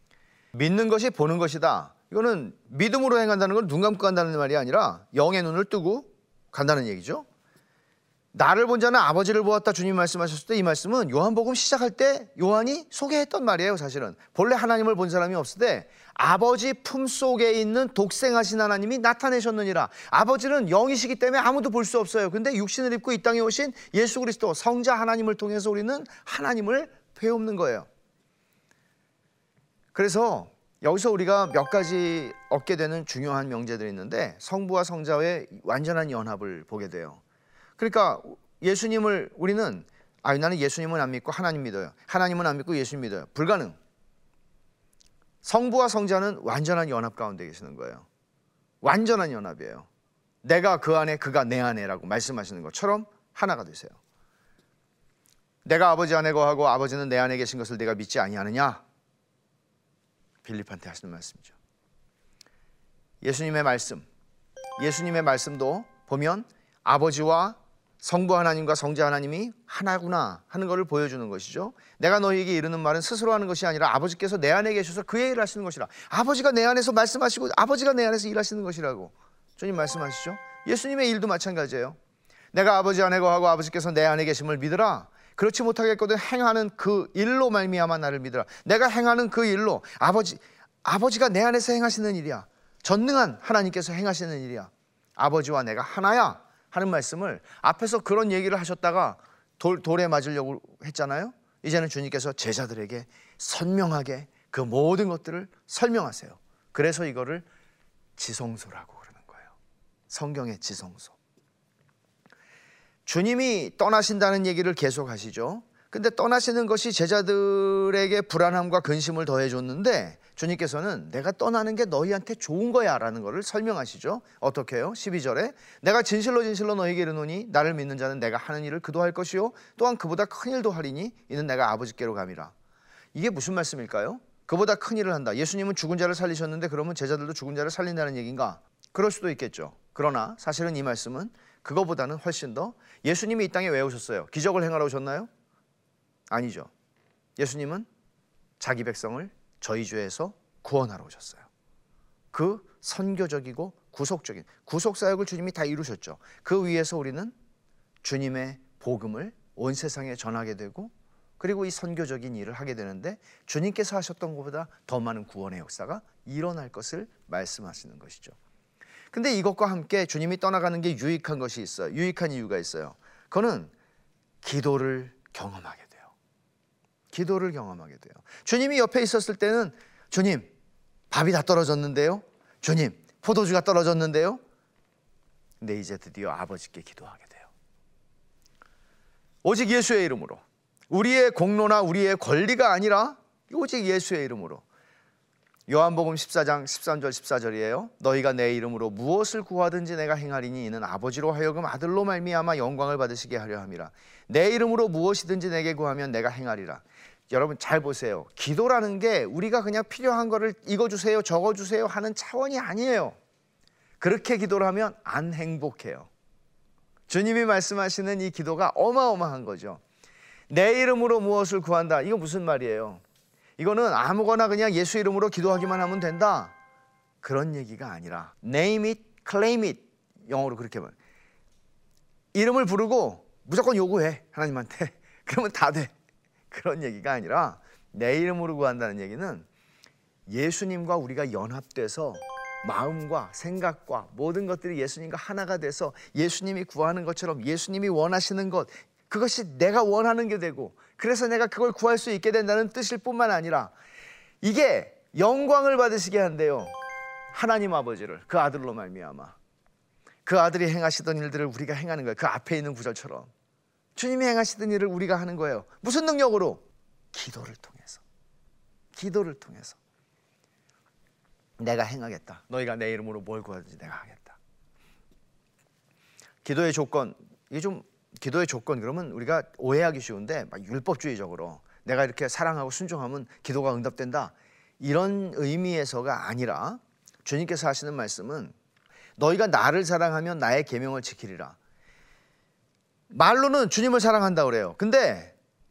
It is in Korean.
믿는 것이 보는 것이다. 이거는 믿음으로 행한다는 건 눈 감고 간다는 말이 아니라 영의 눈을 뜨고 간다는 얘기죠. 나를 본 자는 아버지를 보았다 주님 말씀하셨을 때 이 말씀은 요한복음 시작할 때 요한이 소개했던 말이에요 사실은 본래 하나님을 본 사람이 없을 때 아버지 품속에 있는 독생하신 하나님이 나타내셨느니라 아버지는 영이시기 때문에 아무도 볼 수 없어요 근데 육신을 입고 이 땅에 오신 예수 그리스도 성자 하나님을 통해서 우리는 하나님을 배우는 거예요 그래서 여기서 우리가 몇 가지 얻게 되는 중요한 명제들이 있는데 성부와 성자의 완전한 연합을 보게 돼요 그러니까 예수님을 우리는 아 나는 예수님은 안 믿고 하나님 믿어요. 하나님은 안 믿고 예수님 믿어요. 불가능. 성부와 성자는 완전한 연합 가운데 계시는 거예요. 완전한 연합이에요. 내가 그 안에 그가 내 안에라고 말씀하시는 것처럼 하나가 되세요. 내가 아버지 안에 거하고 아버지는 내 안에 계신 것을 내가 믿지 아니하느냐? 빌립한테 하시는 말씀이죠. 예수님의 말씀, 예수님의 말씀도 보면 아버지와 성부 하나님과 성자 하나님이 하나구나 하는 것을 보여주는 것이죠. 내가 너희에게 이르는 말은 스스로 하는 것이 아니라 아버지께서 내 안에 계셔서 그의 일을 하시는 것이라. 아버지가 내 안에서 말씀하시고 아버지가 내 안에서 일하시는 것이라고 주님 말씀하시죠. 예수님의 일도 마찬가지예요. 내가 아버지 안에 거하고 아버지께서 내 안에 계심을 믿으라. 그렇지 못하겠거든 행하는 그 일로 말미암아 나를 믿으라. 내가 행하는 그 일로 아버지 아버지가 내 안에서 행하시는 일이야. 전능한 하나님께서 행하시는 일이야. 아버지와 내가 하나야 하는 말씀을 앞에서 그런 얘기를 하셨다가 돌, 돌에 맞으려고 했잖아요. 이제는 주님께서 제자들에게 선명하게 그 모든 것들을 설명하세요. 그래서 이거를 지성소라고 그러는 거예요. 성경의 지성소. 주님이 떠나신다는 얘기를 계속 하시죠. 근데 떠나시는 것이 제자들에게 불안함과 근심을 더해 줬는데 주님께서는 내가 떠나는 게 너희한테 좋은 거야라는 것을 설명하시죠. 어떻게 해요? 12절에 내가 진실로 진실로 너희에게 이르노니 나를 믿는 자는 내가 하는 일을 그도 할 것이요 또한 그보다 큰 일도 하리니 이는 내가 아버지께로 감이라. 이게 무슨 말씀일까요? 그보다 큰 일을 한다. 예수님은 죽은 자를 살리셨는데 그러면 제자들도 죽은 자를 살린다는 얘기인가? 그럴 수도 있겠죠. 그러나 사실은 이 말씀은 그거보다는 훨씬 더 예수님이 이 땅에 왜 오셨어요? 기적을 행하러 오셨나요? 아니죠. 예수님은 자기 백성을 저희 죄에서 구원하러 오셨어요. 그 선교적이고 구속적인 구속 사역을 주님이 다 이루셨죠. 그 위에서 우리는 주님의 복음을 온 세상에 전하게 되고 그리고 이 선교적인 일을 하게 되는데 주님께서 하셨던 것보다 더 많은 구원의 역사가 일어날 것을 말씀하시는 것이죠. 근데 이것과 함께 주님이 떠나가는 게 유익한 것이 있어요. 유익한 이유가 있어요. 그거는 기도를 경험하게 돼요. 기도를 경험하게 돼요. 주님이 옆에 있었을 때는 주님, 밥이 다 떨어졌는데요. 주님, 포도주가 떨어졌는데요. 근데 이제 드디어 아버지께 기도하게 돼요. 오직 예수의 이름으로 우리의 공로나 우리의 권리가 아니라 오직 예수의 이름으로 요한복음 14장 13절 14절이에요. 너희가 내 이름으로 무엇을 구하든지 내가 행하리니 이는 아버지로 하여금 아들로 말미암아 영광을 받으시게 하려 함이라. 내 이름으로 무엇이든지 내게 구하면 내가 행하리라. 여러분 잘 보세요. 기도라는 게 우리가 그냥 필요한 거를 이거 주세요, 저거 주세요 하는 차원이 아니에요. 그렇게 기도를 하면 안 행복해요. 주님이 말씀하시는 이 기도가 어마어마한 거죠. 내 이름으로 무엇을 구한다. 이거 무슨 말이에요? 이거는 아무거나 그냥 예수 이름으로 기도하기만 하면 된다. 그런 얘기가 아니라 name it, claim it. 영어로 그렇게 말. 이름을 부르고 무조건 요구해 하나님한테. 그러면 다 돼. 그런 얘기가 아니라 내 이름으로 구한다는 얘기는 예수님과 우리가 연합돼서 마음과 생각과 모든 것들이 예수님과 하나가 돼서 예수님이 구하는 것처럼 예수님이 원하시는 것 그것이 내가 원하는 게 되고 그래서 내가 그걸 구할 수 있게 된다는 뜻일 뿐만 아니라 이게 영광을 받으시게 한대요. 하나님 아버지를 그 아들로 말미암아 그 아들이 행하시던 일들을 우리가 행하는 거예요. 그 앞에 있는 구절처럼 주님이 행하시던 일을 우리가 하는 거예요. 무슨 능력으로? 기도를 통해서. 기도를 통해서. 내가 행하겠다. 너희가 내 이름으로 뭘 구하든지 내가 하겠다. 기도의 조건 이게 좀 기도의 조건 그러면 우리가 오해하기 쉬운데 막 율법주의적으로 내가 이렇게 사랑하고 순종하면 기도가 응답된다 이런 의미에서가 아니라 주님께서 하시는 말씀은 너희가 나를 사랑하면 나의 계명을 지키리라. 말로는 주님을 사랑한다 그래요. 근데